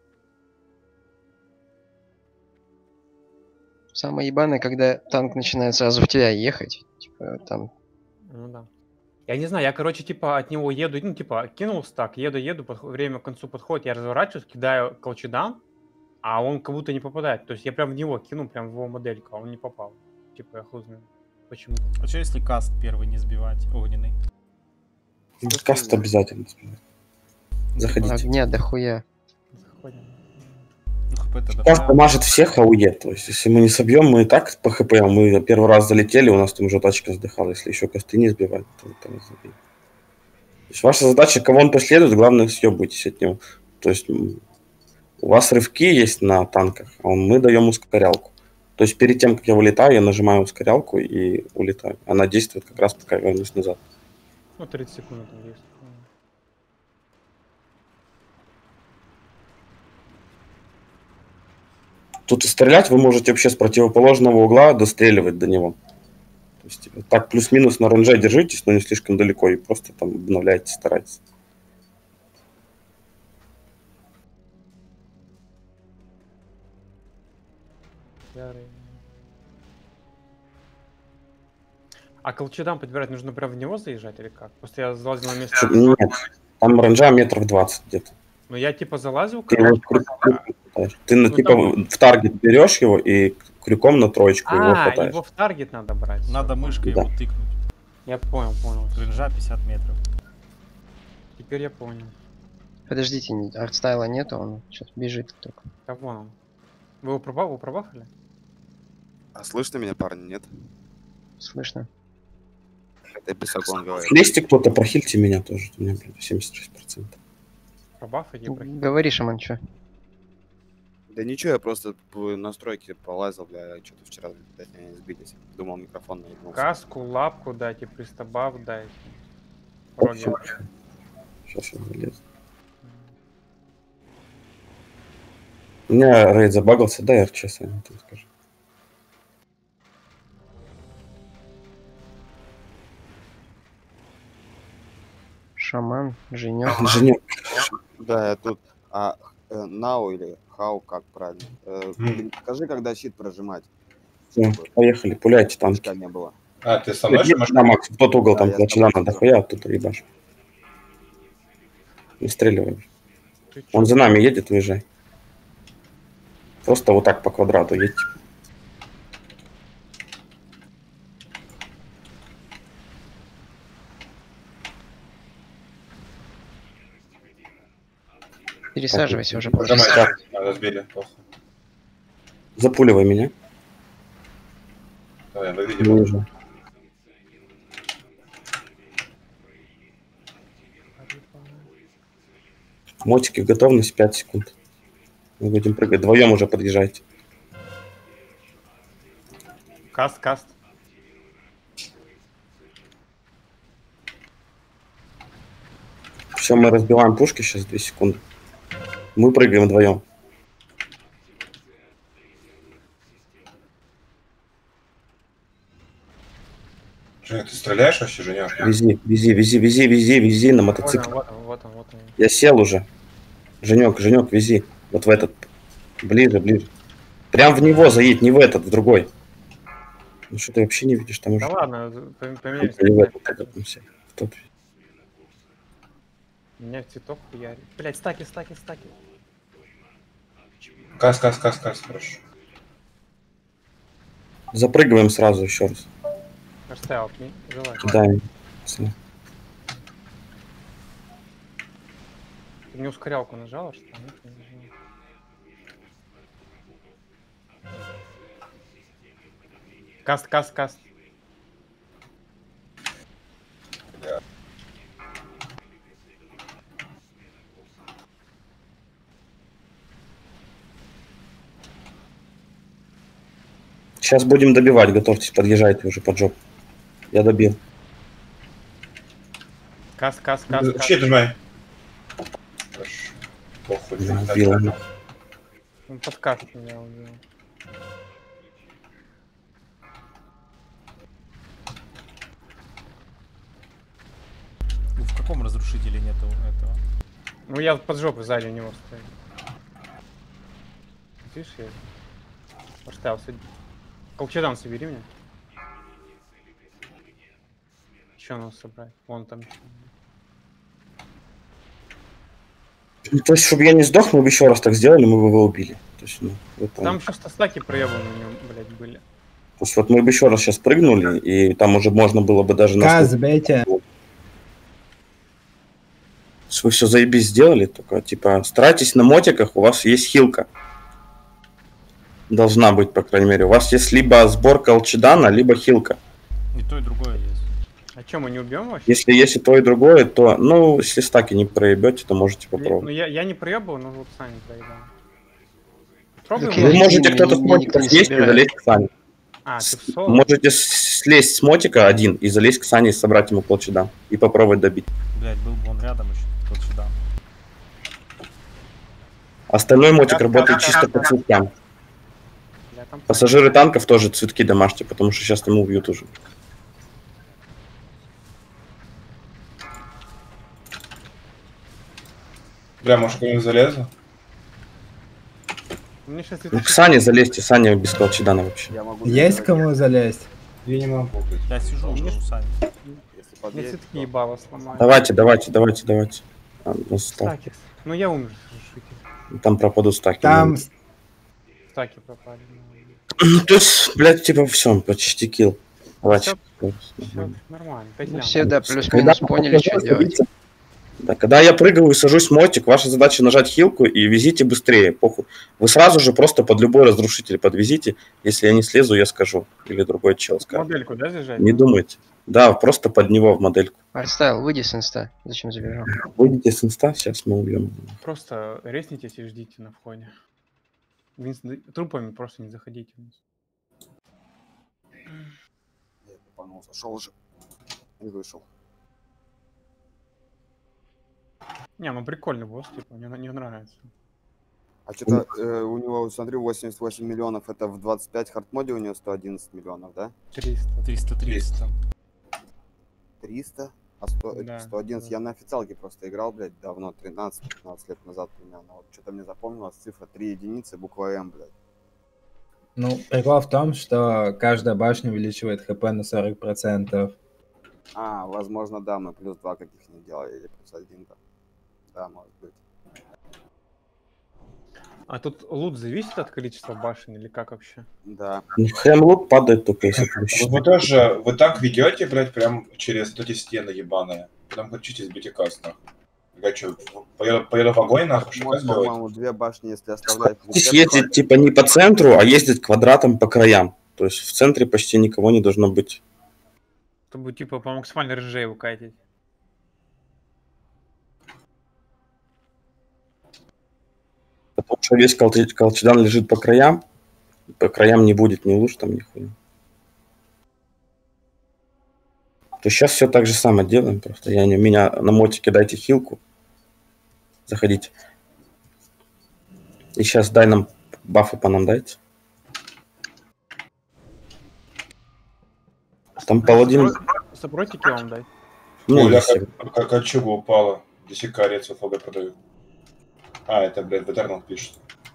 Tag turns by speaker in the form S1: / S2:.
S1: Самое ебаное, когда танк начинает сразу в тебя ехать. Типа, там,
S2: Ну да. Я не знаю, я, короче, типа, от него еду, ну, типа, кинул стак, еду, еду, подход- время к концу подходит, я разворачиваюсь, кидаю колчедан, а он как будто не попадает. То есть я прям в него кинул, прям в его модельку, а он не попал. Типа, я хуй знает. Почему?
S3: А что если каст первый не сбивать, огненный?
S4: Каст обязательно. Заходите.
S1: Огня дохуя.
S2: Заходим.
S3: Ну,
S4: Каст дамажит всех АУЕ. То есть, если мы не собьем, мы и так по ХП, а мы первый раз залетели, у нас там уже тачка сдыхала. Если еще косты не сбивать, то это не забей. То есть ваша задача, кого он преследует, главное, съебайтесь от него. То есть у вас рывки есть на танках, а мы даем ускорялку. То есть перед тем, как я вылетаю, я нажимаю ускорялку и улетаю. Она действует как раз, пока я вернусь назад.
S2: Ну, 30 секунд там есть.
S4: Тут и стрелять вы можете вообще с противоположного угла достреливать до него. То есть так плюс-минус на ренже держитесь, но не слишком далеко и просто там обновляйте, старайтесь.
S2: Ярый. А колчедам подбирать нужно прям в него заезжать или как? Просто я залазил на место.
S4: Нет, там ренжа метров 20 где-то.
S2: Ну я типа залазил,
S4: Ты, его
S2: короче,
S4: крю- крюком хватаешь. Ты на,
S2: Ну,
S4: типа
S2: там-
S4: в таргет берешь его и крюком на троечку его
S2: А,
S4: хватаешь.
S2: его в таргет надо брать.
S3: Надо мышкой
S4: Да.
S3: его тыкнуть.
S2: Я понял, понял.
S3: Ренжа 50 метров.
S2: Теперь я понял.
S1: Подождите, артстайла нету, он что-то бежит только.
S2: Да вон он. Вы его пробав, вы пробахали?
S5: А слышно меня, парни, нет?
S1: Слышно?
S5: Это Бесогон говорит.
S4: Лезьте кто-то, прохильте меня тоже. У меня, блин, 76%.
S2: Пробафать и прохи-
S1: Говори, Шаман, чё?
S5: Да ничего, я просто по настройке полазил, бля, что-то вчера, блядь, меня не сбились. Думал, микрофон наебнулся.
S2: Каску, лапку дайте, пристабав дайте. Вроде.
S4: Сейчас я залезу. У меня рейд забагался, РЧС, я тебе скажу.
S1: Шаман, Женек.
S4: Женек,
S5: Да, я тут... А, э, Нау или Хау, как правильно? Э, Скажи, когда щит прожимать.
S4: поехали, пуляйте
S5: не было.
S6: А, ты со мной,
S4: Макс, в тот угол,
S5: Да,
S4: там
S5: тобой.
S4: надо хуя, оттуда ебашь.
S2: Чё?
S4: Он за нами едет, уезжай. Просто вот так по квадрату едьте.
S1: Пересаживайся уже,
S6: разбили, похуй.
S4: Запуливай меня.
S6: Давай,
S4: Не
S6: выглядим.
S4: уезжай. Мотики готовность 5 секунд. Мы будем прыгать. Вдвоем уже подъезжайте.
S2: Каст, каст.
S4: Все, мы разбиваем пушки, сейчас 2 секунды. Мы прыгаем вдвоем.
S6: Женя, ты стреляешь вообще, Женя?
S4: Вези, вези, вези, вези, вези, вези на мотоцикл.
S2: вот он, вот он, вот он.
S4: Я сел уже. Женек, Женек, вези. Вот в этот. Ближе, ближе. Прям в него заедь, не в этот, в другой. Ну что ты вообще не видишь, там уже...
S2: Да ладно, пом- поменяй
S4: Не в этот, этот. В тот.
S2: Меня цветок хуярит. Блять, стаки, стаки, стаки.
S6: Кас, кас, кас, кас, хорошо.
S4: Запрыгиваем сразу еще раз. Пацаны.
S2: Ты мне ускорялку нажала, что ли? Каст, каст, каст.
S4: Сейчас будем добивать, готовьтесь, подъезжайте уже под жопу. Я добил.
S2: Каст, каст, каст, каст.
S6: Щит нажимай. Хорошо. Похуй.
S4: Убил.
S2: Он под каст меня убил.
S3: Ну, В каком разрушителе нету этого?
S2: Ну я под жопу сзади него стою. Видишь, я Арстайл, сиди. Колчедан собери мне. Че нам собрать? Вон там.
S4: То есть, чтобы я не сдох, мы бы еще раз так сделали, мы бы его убили. То есть, ну, поняли.
S2: Там еще стаки проебаны у него, блядь, были.
S4: То есть вот мы бы еще раз сейчас прыгнули, и там уже можно было бы даже...
S7: Каз, бейте.
S4: Есть Вы все заебись сделали, только типа старайтесь на мотиках, у вас есть хилка. Должна быть, по крайней мере. У вас есть либо сборка Алчедана, либо хилка.
S3: И то, и другое есть.
S2: А чем мы не убьем вообще?
S4: Если есть и то, и другое, то, ну, если стаки не проебете, то можете
S2: Не- ну
S4: попробовать.
S2: я, я не проебал, но вот сами проебал. Пробуем?
S4: Вы
S2: может?
S4: можете кто-то с
S1: не-
S4: мотика съесть и залезть к Сане.
S2: А,
S4: С-? Можете с- слезть с мотика один и залезть к Сане и собрать ему полчеда. И попробовать добить.
S3: Блять, был бы он рядом еще, сюда.
S4: Остальной мотик работает чисто по
S2: да. Я там-
S4: Пассажиры танков тоже цветки домашние, потому что сейчас ему убьют уже.
S6: Бля, может, кто-нибудь залезу?
S4: Ну, к Сане залезьте, Саня без колчедана вообще.
S5: Я могу...
S7: Есть кому залезть?
S6: Я не могу.
S3: Я сижу уже у Сани.
S2: Цветки
S5: то-
S2: ебало сломаю.
S4: Давайте, давайте, давайте, давайте. А, ну, ста-
S2: Стаки. Ну я умер.
S4: Там пропадут стаки.
S7: Там
S2: Стаки пропали.
S4: Ну, то есть, блядь, типа, все, почти килл. Давайте.
S2: Все нормально.
S1: Ну, все, да,
S4: Когда
S1: плюс-минус поняли, что делать.
S4: Да, когда я прыгаю и сажусь в мотик, ваша задача нажать хилку и везите быстрее, похуй. Вы сразу же просто под любой разрушитель подвезите. Если я не слезу, я скажу. Или другой чел скажет.
S2: Модельку, да, зажать?
S4: Не думайте. Да, просто под него в модельку.
S1: Артстайл, выйди с инста. Зачем забежал?
S4: Выйдите с инста, сейчас мы убьем.
S2: Просто резнитесь и ждите на входе. Вы с- Трупами просто не заходите.
S5: Я тупанул, зашел уже. И вышел.
S2: Не, ну прикольный босс, типа, мне, мне нравится.
S5: А что-то э, у него, смотри, 88 миллионов, это в 25 хардмоде у него 111 миллионов, да?
S2: 300.
S3: 300-300.
S5: 300, а 100, э,
S2: Да,
S5: 111.
S2: да.
S5: Я на официалке просто играл, блядь, давно, 13-15 лет назад примерно. Вот что-то мне запомнилось, цифра 3 единицы, буква М, блядь.
S7: Ну, прикол в том, что каждая башня увеличивает хп на 40%.
S5: А, возможно, да, мы плюс 2 каких не делали, или плюс 1 там. Да, может быть.
S2: А тут лут зависит от количества башен или как вообще?
S5: Да.
S4: Ну, Хемлок падает только если плющ.
S6: Вот вы тоже, вы так ведете, блядь, прям через вот эти стены ебаные. Потом хотите сбить и каст, нахуй. Я что, поеду, поеду в огонь, нахуй, что
S5: по-моему, две башни, если оставлять.
S4: Здесь ездить типа не по центру, а ездить квадратом по краям. То есть в центре почти никого не должно быть.
S2: Чтобы типа по максимальной ржей укатить.
S4: Потому что весь колче- колчедан лежит по краям. По краям не будет ни луж там, нихуя. То сейчас все так же самое делаем. Просто я не, меня на мотике дайте хилку. Заходите. И сейчас дай нам бафы по нам дайте. Там паладин...
S2: Сопротики вам дать.
S4: Ну,
S6: Ой,
S4: если-
S6: как, как кольчуга упала. Десикарец в ФГ продают. А, это, блядь, в Eternal пишет.